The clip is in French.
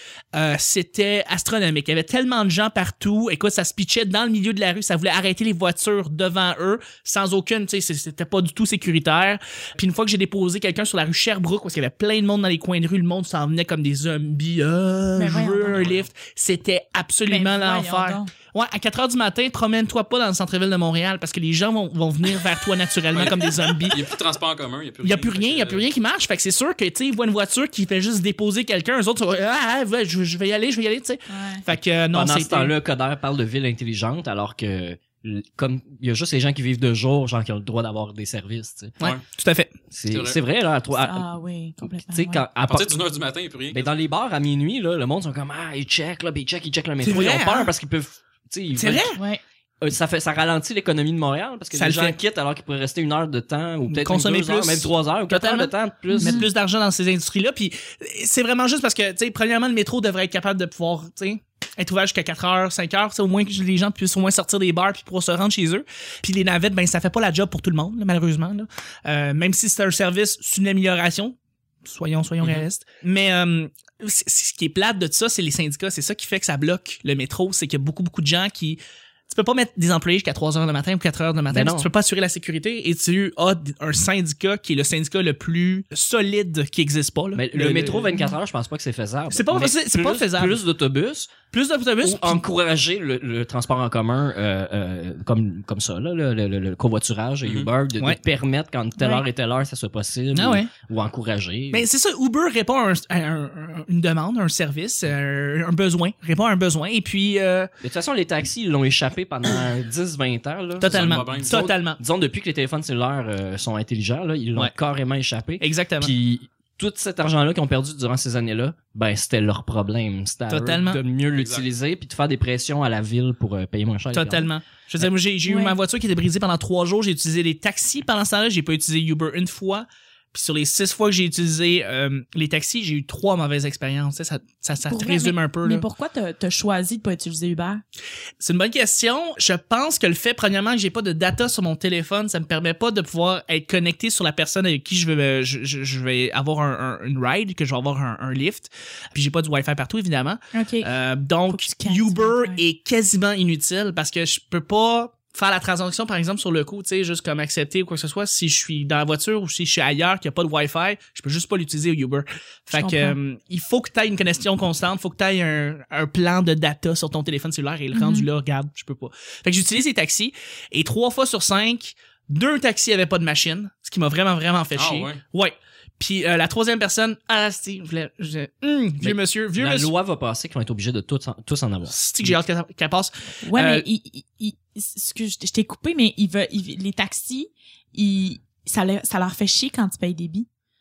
euh, c'était astronomique. Il y avait tellement de gens partout. Écoute, ça se pitchait dans le milieu de la rue. Ça voulait arrêter les voitures devant eux sans aucune, tu sais, c'était pas du tout sécuritaire. Puis une fois que j'ai déposé quelqu'un sur la rue Sherbrooke, parce qu'il y avait plein de monde dans les coins de rue, le monde s'en venait comme des zombies. Ah, Mais je Ben voyons veux un donc. lift. C'était absolument Ben, voyons l'enfer. donc. Ouais, à 4 heures du matin, promène-toi pas dans le centre-ville de Montréal parce que les gens vont, vont venir vers toi naturellement comme des zombies. Il n'y a plus de transport en commun. Il Il y a plus rien, il y a plus rien qui marche. Fait que c'est sûr que, tu sais, ils voient une voiture qui fait juste déposer quelqu'un, eux autres, ils sont, ah, ah, ouais, je, je vais y aller, je vais y aller, tu sais. Ouais. Fait que, euh, non, Pendant ce c'était- temps-là, Coder parle de ville intelligente, alors que l- comme il y a juste les gens qui vivent de jour, genre qui ont le droit d'avoir des services. tu sais. Ouais, tout à fait. C'est C'est vrai. c'est vrai. là. à trois- à- Ah oui, complètement. tu sais, ouais. quand- à À partir part- d'une heure du matin, il n'y a plus rien. Ben, Mais Ben, dans les bars à minuit, là, le monde sont comme ah ils check là, puis ils check, ils check le métro, C'est vrai, ils ont peur hein? parce qu'ils peuvent. tu sais, ils C'est veulent- vrai? Ouais. Euh, ça fait ça ralentit l'économie de Montréal parce que Ça les le gens fait. quittent alors qu'ils pourraient rester une heure de temps ou peut-être Consommer même deux heures, plus. même trois heures ou quatre heures Totalement. de temps de plus. mettre plus d'argent dans ces industries-là. Puis euh, c'est vraiment juste parce que, tu sais, premièrement, le métro devrait être capable de pouvoir, tu sais, être ouvert jusqu'à 4 heures, 5 heures, tu sais, au moins que les gens puissent au moins sortir des bars puis pouvoir se rendre chez eux. Puis les navettes, ben ça fait pas la job pour tout le monde, là, malheureusement. là. Euh, même si c'est un service, c'est une amélioration. Soyons, soyons Mhm. réalistes. Mais euh, c'est- c'est- ce qui est plate de tout ça, c'est les syndicats. C'est ça qui fait que ça bloque le métro. C'est qu'il y a beaucoup, beaucoup de gens qui... Tu peux pas mettre des employés jusqu'à 3 heures le matin ou 4 heures le matin. Ben parce non. que tu peux pas assurer la sécurité. Et tu as d- un syndicat qui est le syndicat le plus solide qui existe pas. là. Mais le, métro 24 heures, je pense pas que c'est faisable. C'est pas- Mais c'est- c'est pas plus- faisable. Plus d'autobus, Plus d'autobus. ou encourager le, le transport en commun euh, euh, comme comme ça là, le, le- le- le covoiturage et Mhm. Uber de, de Mm-hmm. Ouais. permettre quand telle Ouais. heure et telle heure ça soit possible Ah ou- ouais. ou, encourager Ben, c'est ça, Uber répond à, un- à un- à une demande, à un service, à un, un besoin, répond à un besoin, et puis euh, de toute façon les taxis ils l'ont échappé pendant 10-20 ans là. totalement, problème. totalement, disons depuis que les téléphones cellulaires euh, sont intelligents là, ils l'ont Ouais. carrément échappé exactement. puis tout cet argent là qu'ils ont perdu durant ces années là ben c'était leur problème c'était à eux Totalement. de mieux Exact. l'utiliser puis de faire des pressions à la ville pour euh, payer moins cher Totalement. Je veux dire, moi, j'ai j'ai eu Ouais. ma voiture qui était brisée pendant trois jours, j'ai utilisé les taxis pendant ce temps-là, j'ai pas utilisé Uber une fois. Puis sur les six fois que j'ai utilisé euh, les taxis, j'ai eu trois mauvaises expériences. Ça, ça, ça, ça Pour te vrai, résume un peu. Mais là. pourquoi t'as t'as choisi de pas utiliser Uber? C'est une bonne question. Je pense que le fait, premièrement, que j'ai pas de data sur mon téléphone, ça me permet pas de pouvoir être connecté sur la personne avec qui je vais, euh, je, je- je vais avoir un, un- une ride, que je vais avoir un, un lift. Puis j'ai pas du Wi-Fi partout, évidemment. OK. Euh, Faut donc, que tu casses, Uber ouais. est quasiment inutile parce que je peux pas faire la transaction, par exemple, sur le coup, tu sais, juste comme accepter ou quoi que ce soit. Si je suis dans la voiture ou si je suis ailleurs, qu'il n'y a pas de Wi-Fi, je peux juste pas l'utiliser au Uber. Fait que, comprends. euh, il faut que tu aies une connexion constante, faut que tu aies un, un plan de data sur ton téléphone cellulaire et le Mhm. rendu là, regarde, je peux pas. Fait que j'utilise les taxis et trois fois sur cinq, deux taxis avaient pas de machine, ce qui m'a vraiment, vraiment fait Ah chier. ouais. Ouais. Puis euh, la troisième personne, ah, si, je voulais, je- hum, vieux Mais monsieur, vieux la monsieur. loi va passer qu'ils vont être obligés de tous en, tous en avoir C'est que j'ai hâte qu'elle qu'elle passe. Ah, Ouais, Euh, mais il, il- il- excuse, je t'ai- je t'ai coupé, mais il veut, il- les taxis, ils, ça, leur- ça leur fait chier quand tu payes des billes.